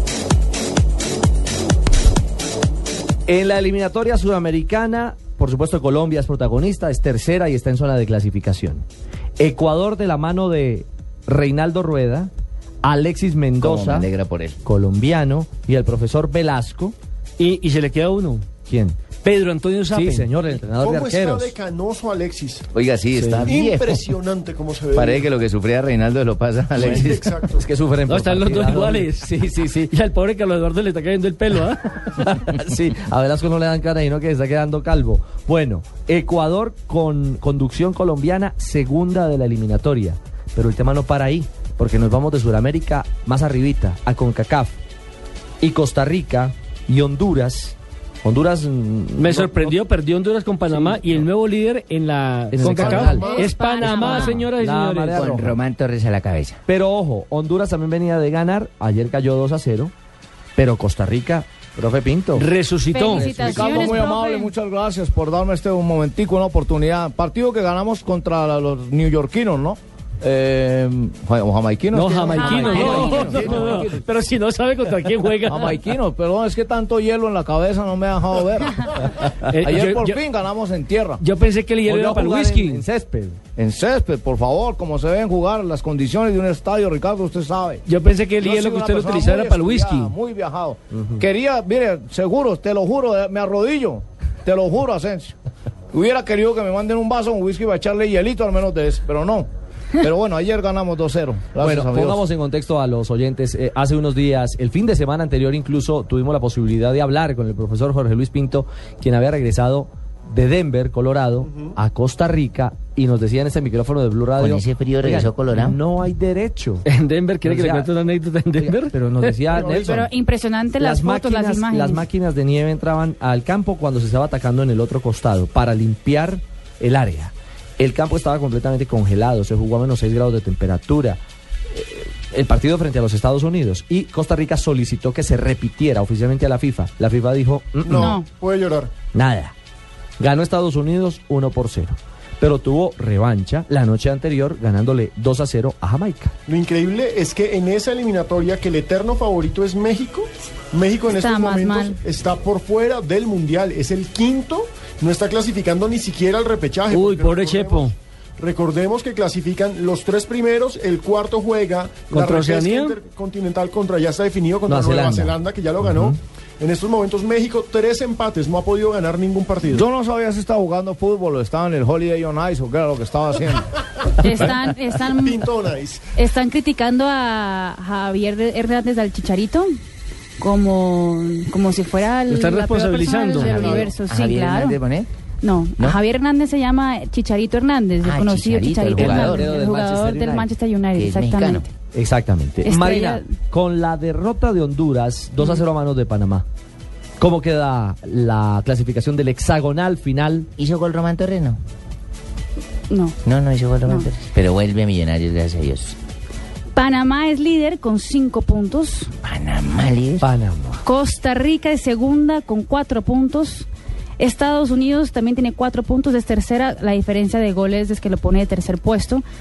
En la eliminatoria sudamericana, por supuesto Colombia es protagonista, es tercera y está en zona de clasificación. Ecuador de la mano de Reinaldo Rueda, Alexis Cómo me Mendoza, alegra por él. colombiano, y el profesor Velasco. Y, y se le queda uno. ¿Quién? Pedro Antonio Sape. Sí, señor, el entrenador de ¿Cómo está arqueros. de canoso Alexis? Oiga, sí, está viejo. Impresionante cómo se ve. Parece que lo que sufría Reinaldo lo pasa a Sí, Alexis. Exacto. Es que sufren No, por están los partida dos doble. iguales. Sí, sí, sí. Y al pobre Carlos Eduardo le está cayendo el pelo, ¿ah? sí, a Velasco no le dan cara y no que se está quedando calvo. Bueno, Ecuador con conducción colombiana, segunda de la eliminatoria. Pero el tema no para ahí, porque nos vamos de Sudamérica más arribita, a CONCACAF. Y Costa Rica y Honduras. Honduras... mm, Me no- sorprendió, perdió Honduras con Panamá y el nuevo líder en la En el CONCACAF hexagonal. es Panamá, Panamá. señoras y La marea señores. roja. Con Román Torres a la cabeza. Pero ojo, Honduras también venía de ganar. Ayer cayó 2 a 0. Pero Costa Rica, profe Pinto. Resucitó. Felicitaciones, Ricardo, muy profe. amable, muchas gracias por darme este un momentico, una oportunidad. Partido que ganamos contra la- los neoyorquinos, ¿no? Eh, ja- o jamaiquinos. No, ¿qué? jamaiquino, no, Jamaiquinos, sí, no, no. jamaiquinos. Pero si no sabe contra quién juega. Jamaiquinos, perdón, es que tanto hielo en la cabeza no me ha dejado ver. Eh, Ayer yo- por yo- fin ganamos en tierra. Yo pensé que le Volvió iba a para el jugar whisky. en- en césped. En césped, por favor, como se ven jugar las condiciones de un estadio, Ricardo, usted sabe. Yo pensé que el Yo soy hielo que una usted lo persona utilizara muy para el whisky. estudiada, Muy viajado. Quería, mire, seguro, te lo juro, eh, me arrodillo. Te lo juro, Asensio. Hubiera querido que me manden un vaso, un whisky para echarle hielito al menos de ese, pero no. Pero bueno, ayer ganamos 2-0. Gracias bueno, a Dios. pongamos en contexto a los oyentes. Eh, hace unos días, el fin de semana anterior incluso, tuvimos la posibilidad de hablar con el profesor Jorge Luis Pinto, quien había regresado de Denver, Colorado, a Costa Rica, y nos decía en este micrófono de Blue Radio... ese frío "Oigan, regresó Colorado". No hay derecho. En Denver, ¿quiere que le O sea, cuente una anécdota en Oiga, Denver? Pero nos decía Pero Nelson... Pero impresionante las, fotos, máquinas, las imágenes. las máquinas de nieve entraban al campo cuando se estaba atacando en el otro costado para limpiar el área. El campo estaba completamente congelado, se jugó a menos 6 grados de temperatura. Eh, El partido frente a los Estados Unidos y Costa Rica solicitó que se repitiera oficialmente a la FIFA. La FIFA dijo, "Mm, mm, No, No. puede llorar. nada. Ganó Estados Unidos 1 por 0, pero tuvo revancha la noche anterior ganándole 2 a 0 a Jamaica. Lo increíble es que en esa eliminatoria que el eterno favorito es México, México en Está estos más momentos mal. está por fuera del Mundial. Es el quinto, no está clasificando ni siquiera al repechaje. Uy, porque pobre recordemos- Chepo. Recordemos que clasifican los tres primeros, el cuarto juega ¿Contra la repesca Oceanía? intercontinental contra ya está definido contra Nueva Nueva, Zelanda. Zelanda. que ya lo ganó. En estos momentos México tres empates, no ha podido ganar ningún partido. Yo no sabía si estaba jugando fútbol o estaba en el Holiday on Ice o qué era lo que estaba haciendo. Están, están, Pinto Nice. están criticando a Javier Hernández al Chicharito como, como si fuera el, Lo están la peor responsabilizando. persona del Javier- universo. Sí, Javier claro. Hernández Bonet. No, ¿No? Javier Hernández se llama Chicharito Hernández, el Ah, conocido Chicharito, Chicharito, el Hernández, jugador el del jugador Manchester del Manchester United, United, que es exactamente. mexicano. Exactamente. Estrella- Marina, con la derrota de Honduras, 2 a 0 a manos de Panamá, ¿cómo queda la clasificación del hexagonal final? ¿Hizo gol Román Torres? No. No. No, no hizo gol Román No. Torres. Pero vuelve a Millonarios, gracias a Dios. Panamá es líder con cinco puntos. Panamá, líder. Panamá. Costa Rica es segunda con cuatro puntos. Estados Unidos también tiene cuatro puntos, es tercera. La diferencia de goles es que lo pone de tercer puesto.